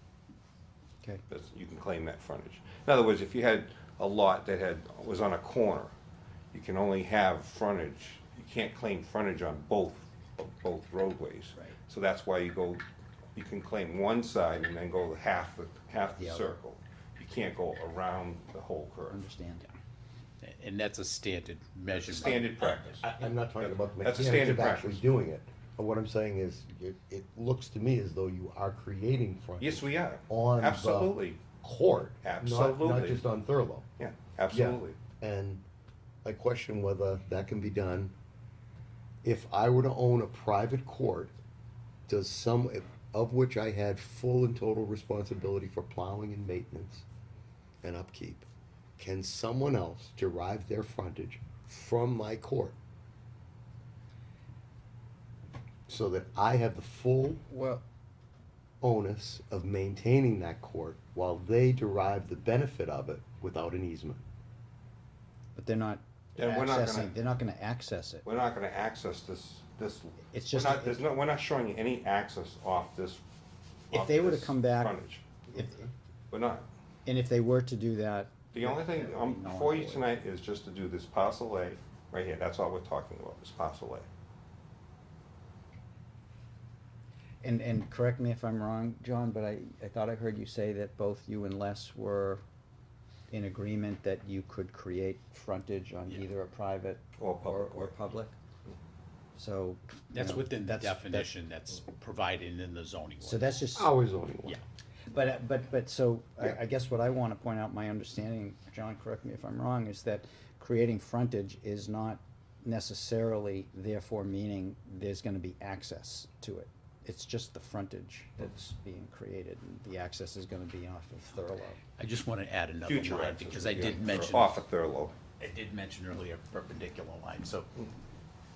Okay. That's, you can claim that frontage. In other words, if you had a lot that had, was on a corner, you can only have frontage, you can't claim frontage on both, both roadways. Right. So that's why you go, you can claim one side and then go half, the half the The other. circle. You can't go around the whole curve. Understand. And that's a standard measurement. Standard practice. I'm not talking about the That's a mechanics standard of actually practice. doing it. But what I'm saying is, it, it looks to me as though you are creating frontage. Yes, we are. On the Absolutely. Court. not- Not Absolutely. just on Thurlow. Yeah, Yeah. absolutely. And I question whether that can be done. If I were to own a private court, does some, of which I had full and total responsibility for plowing and maintenance and upkeep, can someone else derive their frontage from my court? So that I have the full Well, onus of maintaining that court while they derive the benefit of it without an easement. but they're not And we're not gonna- accessing, they're not gonna access it. We're not gonna access this, this. It's we're just- not- There's no, we're not showing you any access off this. If off they were to this come back- frontage. If, We're not. and if they were to do that, The only thing, um, Yeah, no one before you would. tonight is just to do this parcel A, right here, that's all we're talking about, is parcel A. and, and correct me if I'm wrong, John, but I, I thought I heard you say that both you and Les were in agreement that you could create frontage on either a private Or or, public or way. public. So. you That's know, within the that's- that- definition that's provided in the zoning So ordinance. that's just. Always only one. Yeah, But, uh, but, but, so, Yeah. I, I guess what I wanna point out, my understanding, John, correct me if I'm wrong, is that creating frontage is not necessarily therefore meaning there's gonna be access to it. It's just the frontage that's being created, and the access is gonna be off of Thurlow. I just want to add another Future line, access. because I yeah, did or mention, I Off of Thurlow, did mention earlier perpendicular line, so.